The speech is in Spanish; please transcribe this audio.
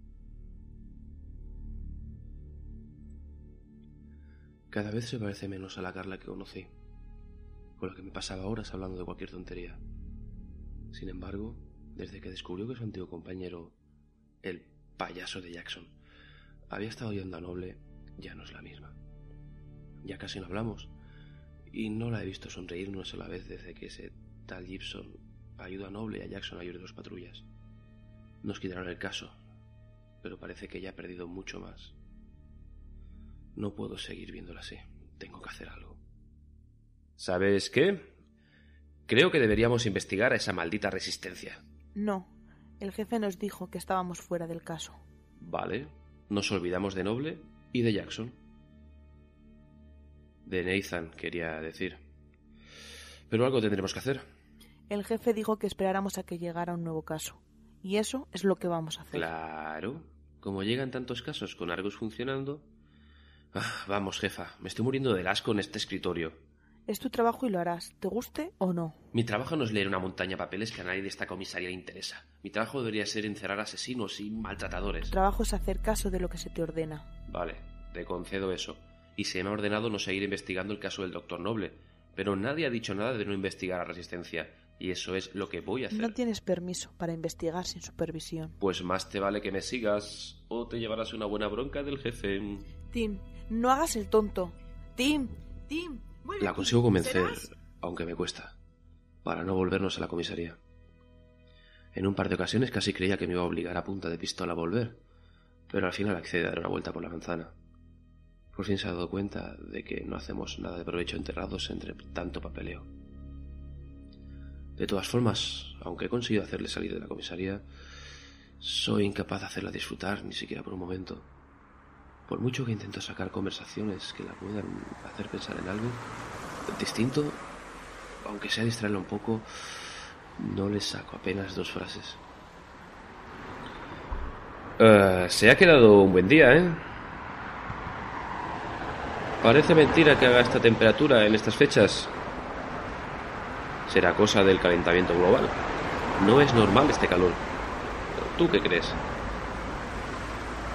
Cada vez se parece menos a la Carla que conocí, con la que me pasaba horas hablando de cualquier tontería. Sin embargo, desde que descubrió que su antiguo compañero, el payaso de Jackson, había estado yendo a Noble, ya no es la misma. Ya casi no hablamos, y no la he visto sonreír una sola vez desde que ese tal Gibson ayudó a Noble y a Jackson a huir de los patrullas. Nos quitaron el caso, pero parece que ya ha perdido mucho más. No puedo seguir viéndola así. Tengo que hacer algo. ¿Sabes qué? Creo que deberíamos investigar a esa maldita resistencia. No, el jefe nos dijo que estábamos fuera del caso. Vale, nos olvidamos de Noble y de Jackson. De Nathan, quería decir. Pero algo tendremos que hacer. El jefe dijo que esperáramos a que llegara un nuevo caso. Y eso es lo que vamos a hacer. Claro. Como llegan tantos casos con Argos funcionando... Ah, vamos, jefa, me estoy muriendo del asco en este escritorio. Es tu trabajo y lo harás, te guste o no. Mi trabajo no es leer una montaña de papeles que a nadie de esta comisaría le interesa. Mi trabajo debería ser encerrar asesinos y maltratadores. Tu trabajo es hacer caso de lo que se te ordena. Vale, te concedo eso. Y se me ha ordenado no seguir investigando el caso del doctor Noble. Pero nadie ha dicho nada de no investigar a Resistencia. Y eso es lo que voy a hacer. No tienes permiso para investigar sin supervisión. Pues más te vale que me sigas o te llevarás una buena bronca del jefe. Tim, no hagas el tonto. Tim, Tim. La consigo convencer, aunque me cuesta, para no volvernos a la comisaría. En un par de ocasiones casi creía que me iba a obligar a punta de pistola a volver, pero al final accede a dar una vuelta por la manzana. Por fin se ha dado cuenta de que no hacemos nada de provecho enterrados entre tanto papeleo. De todas formas, aunque he conseguido hacerle salir de la comisaría, soy incapaz de hacerla disfrutar ni siquiera por un momento. Por mucho que intento sacar conversaciones que la puedan hacer pensar en algo distinto, aunque sea distraerla un poco, no le saco apenas dos frases. Eh, se ha quedado un buen día, ¿eh? Parece mentira que haga esta temperatura en estas fechas. Será cosa del calentamiento global. No es normal este calor. ¿Tú qué crees?